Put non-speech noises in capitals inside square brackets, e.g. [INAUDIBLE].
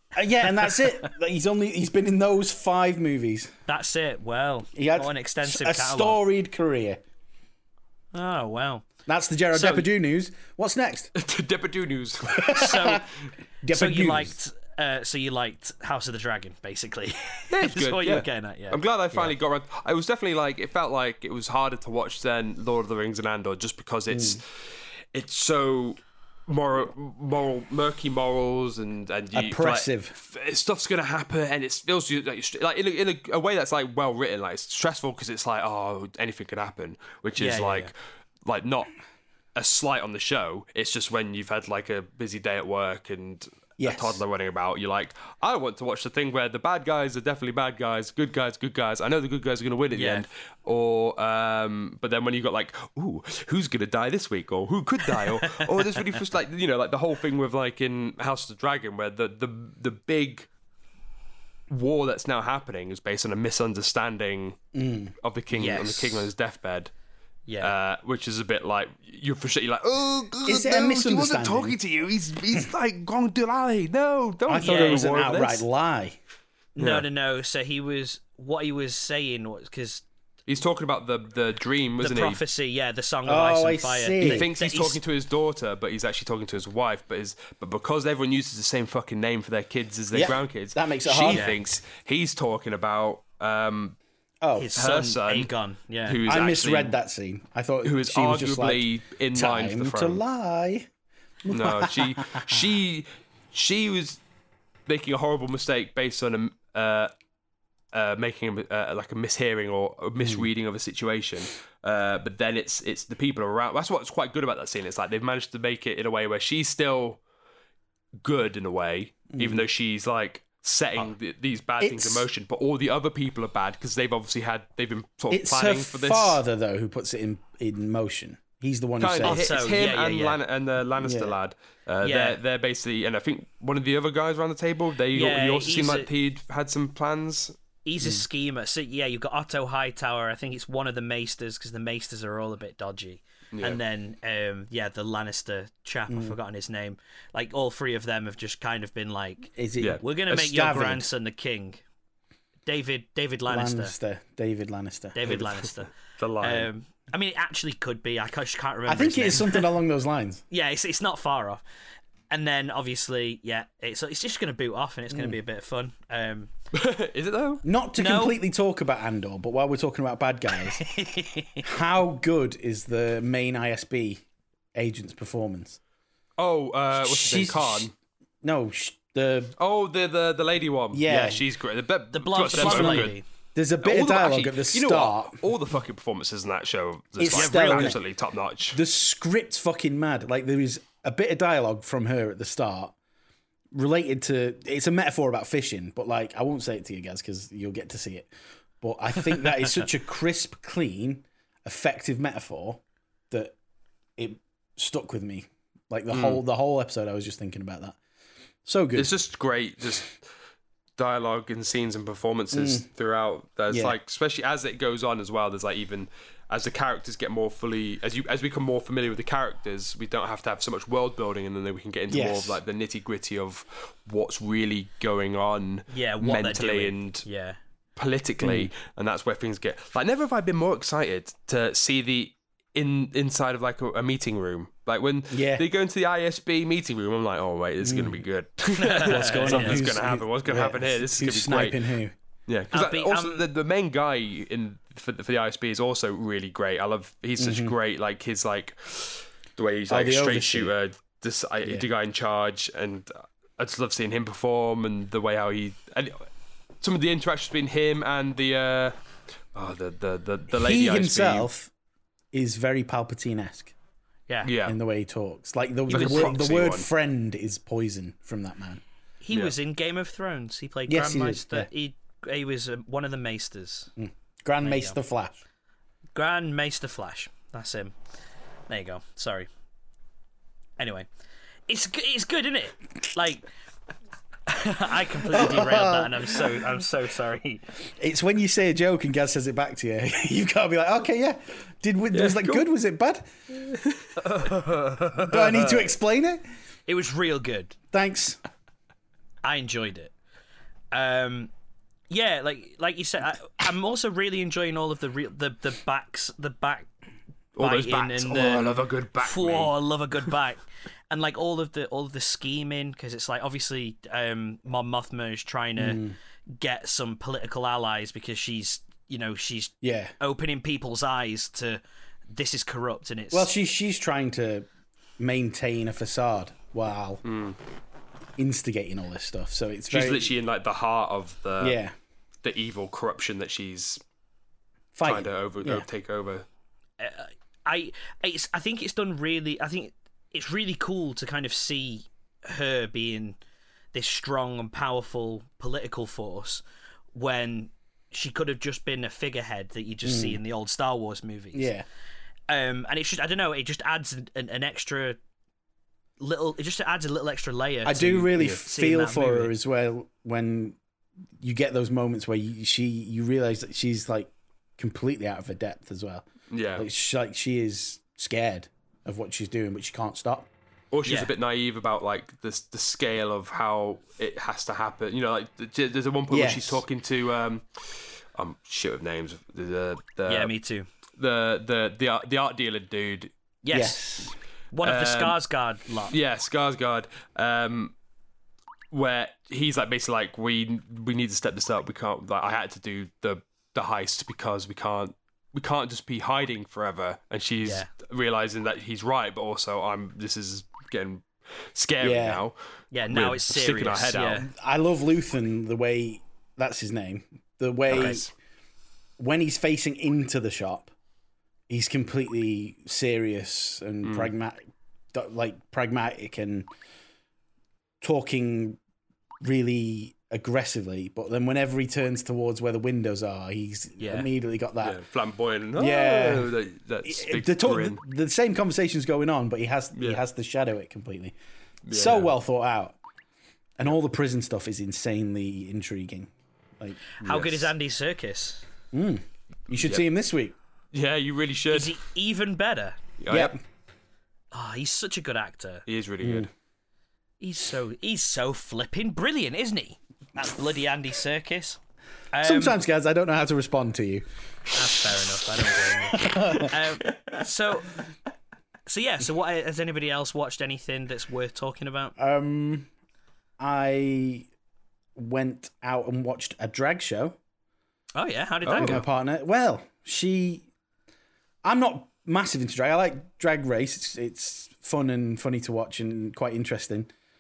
Uh, yeah, and that's it. Like, He's only he's been in those five movies. That's it. Well, He had got Oh, an extensive a catalog. storied career. Oh well. That's the Gerard So- Depardieu news. [LAUGHS] What's next? Depardieu news. So so you Depardieu's. liked uh, so you liked House of the Dragon [LAUGHS] basically. That's good, what you yeah. were getting at. Yeah. I'm glad I finally got around. I was definitely like, it felt like it was harder to watch than Lord of the Rings and Andor, just because it's Hmm. it's so moral, moral, murky morals and and you, like, Oppressive. f- stuff's gonna happen, and it feels you like, you're str- like in, a, in a, a way that's like well written. Like it's stressful because it's like oh anything could happen, which Yeah, is yeah, like yeah. like not a slight on the show. It's just when you've had like a busy day at work and Yes. a toddler running about, you're like, I want to watch the thing where the bad guys are definitely bad guys, good guys, good guys. I know the good guys are going to win at Yeah. the end. Or, um, but then when you got like, ooh, who's going to die this week? Or who could die? Or, or this really just like, you know, like the whole thing with like in House of the Dragon where the, the, the big war that's now happening is based on a misunderstanding of the king on the Mm. Yes. king on his deathbed. yeah. Uh, which is a bit like you're frustrated. You're like, oh, God, Is it a no, He wasn't misunderstanding? talking to you. He's [LAUGHS] he's like gone to lie. No, don't. I thought Yeah, it was an war of outright this. lie. no, yeah. no, no. So he was what he was saying was because He He's talking about the the dream, The isn't he? prophecy, yeah, the song of Oh, ice and I fire. see. He That- thinks that he's talking to his daughter, but he's actually talking to his wife. But his but because everyone uses the same fucking name for their kids as their Yeah, grandkids, that makes it she hard. Yeah. thinks he's talking about um, Oh, his son, her son, Aegon. Yeah, who is I actually- misread that scene. I thought Who is she was just like, arguably in line for time the to throne. lie. [LAUGHS] No, she she she was making a horrible mistake based on a uh, uh, making a, uh, like a mishearing or Hmm. a misreading of a situation. Uh, but then it's it's the people around. That's what's quite good about that scene. It's like they've managed to make it in a way where she's still good in a way, even though she's like setting th- these bad things in Hmm. Uh, It's- motion. But all the other people are bad because they've obviously had they've been sort of It's her planning for this. father though who puts it in in motion. He's the one who Kind of, says, it's Also, him Oh, yeah, yeah, and, yeah. Lan- and the Lannister Yeah. lad. Uh, Yeah. they're, they're basically, and I think one of the other guys around the table. They Yeah, he also he's seemed a- like he'd had some plans. he's Hmm. a schemer. So yeah, you've got Otto Hightower. I think it's one of the Maesters because the Maesters are all a bit dodgy. And then um, yeah, the Lannister chap. Hmm. I've forgotten his name. Like all three of them have just kind of been like, "Is it Yeah. "We're gonna A make your David. grandson the king." David, David Lannister. Lannister. David Lannister?" David Lannister. The lion. Um, I mean, it actually could be. I ca- just can't remember. I think his it is name. something along those lines. Yeah, it's, it's not far off. And then obviously, yeah, it's it's just going to boot off, and it's going to Mm. be a bit of fun. Um, [LAUGHS] Is it though? Not to No. completely talk about Andor, but while we're talking about [LAUGHS] bad guys, how good is the main ISB agent's performance? Oh, uh, what's his name? Khan. no, sh- the Oh, the the the lady one. Yeah. she's great. The, be- the blonde God, they're both blonde good. lady. there's a bit All of the- dialogue actually, at the you know start. what? All the fucking performances in that show, It's it's like stellar, isn't it? absolutely top notch. the script fucking mad. Like there is a bit of dialogue from her at the start related to it's a metaphor about fishing, but like I won't say it to you guys because you'll get to see it. But I think that is such a crisp, clean, effective metaphor that it stuck with me. Like the whole the whole episode, I was just thinking about that. So good. It's just great, just dialogue and scenes and performances Mm. throughout. There's Yeah. like, especially as it goes on as well. There's like even as the characters get more fully, as you as we become more familiar with the characters, we don't have to have so much world building, and then we can get into more Yes. of like the nitty gritty of what's really going on, Yeah, what they're mentally doing. and yeah, politically, Mm. and that's where things get. Like, never have I been more excited to see the in inside of like a, a meeting room. Like when Yeah. Mm. they go into the ISB meeting room, I'm like, oh wait, this is gonna be good. [LAUGHS] what's going on? Something's gonna happen. What's gonna happen here? This is who's gonna be great. sniping who? Yeah, because I'll be- also um, the, the main guy in for, the- for the ISB is also really great. I love he's such great like his like the way he's like Mm-hmm. Oh, the a straight overseer. shooter, this I, the guy in charge, and I just love seeing him perform and the way how he and some of the interactions between him and the uh oh, the the the, the lady He ISB. himself is very Palpatine esque. yeah, Yeah, in the way he talks. Like the, a the, word, the proxy word one. friend is poison from that man. He was in Game of Thrones. He played Yes, he did, Mm. Grandmaster. He, he was uh, one of the Maesters. Grand Mace the Flash. Grand Maester Flash. That's him. There you go. Sorry. Anyway, it's g- it's good, isn't it? Like. [LAUGHS] I completely derailed that, and I'm so I'm so sorry. It's when you say a joke and Gaz says it back to you, [LAUGHS] you've got to be like, okay, yeah. Did we, was that cool. good? Was it bad? Do I need to explain it? It was real good. Thanks. I enjoyed it. Um, yeah, like like you said, I, I'm also really enjoying all of the real the the backs the back all those biting backs. and Oh, the- I love a good back. Four, mate. I love a good back. [LAUGHS] and like all of the all of the scheming because it's like obviously um Mon Mothma is trying to Mm. get some political allies because she's you know she's Yeah. opening people's eyes to this is corrupt and it's Well, she, she's trying to maintain a facade while instigating all this stuff. So it's Hmm. She's very, literally uh, in like the heart of the yeah, the evil corruption that she's trying fighting. to over Yeah. take over. I it's I think it's done really I think it's really cool to kind of see her being this strong and powerful political force when she could have just been a figurehead that you just see in the old Star Wars movies. Hmm. Yeah. Um and it's just I don't know, it just adds an, an, an extra little it just adds a little extra layer I to do really seeing feel that for her movie. as well when you get those moments where you, she you realize that she's like completely out of her depth as well. Yeah, Like she, like she is scared of what she's doing, but she can't stop. or she's Yeah. a bit naive about like the the scale of how it has to happen. You know, like th- there's a one point where she's Yes. talking to um, I'm shit with names. The the the yeah, me too. the, the the art the art dealer dude. Yes. Yes. One of the Skarsgård lot. Um, Yeah, Skarsgård. Um, where he's like basically like we we need to step this up. We can't. Like, I had to do the the heist because we can't we can't just be hiding forever. And she's Yeah. realizing that he's right, but also I'm. This is getting scary Yeah. now. Yeah, now We're it's sticking our serious. head out. yeah. I love Luthen the way that's his name. The way Nice. when he's facing into the shop, he's completely serious and Hmm. pragmatic, like pragmatic and talking really aggressively. But then whenever he turns towards where the windows are, he's Yeah. immediately got that. Yeah, flamboyant. Oh, Uh, Yeah. that, that's big The, talk, grin. the, the same conversation's going on, but he has he Yeah. has to shadow it completely. so yeah. well thought out, and all the prison stuff is insanely intriguing. Like How good Yes. is Andy Circus? you should see him this week. Yeah, you really should. Is he even better? Oh, Yep. Mm. Oh, he's such a good actor. He is really good. He's so he's so flipping brilliant, isn't he? That bloody Andy Circus. Sometimes, guys, I don't know how to respond to you. That's fair enough. I don't blame you. [LAUGHS] um, so, so yeah. So, what has anybody else watched anything that's worth talking about? Um, I went out and watched a drag show oh yeah, how did that Oh. with my go? partner. Well, she, I'm not massive into drag. I like drag race. It's it's fun and funny to watch and quite interesting.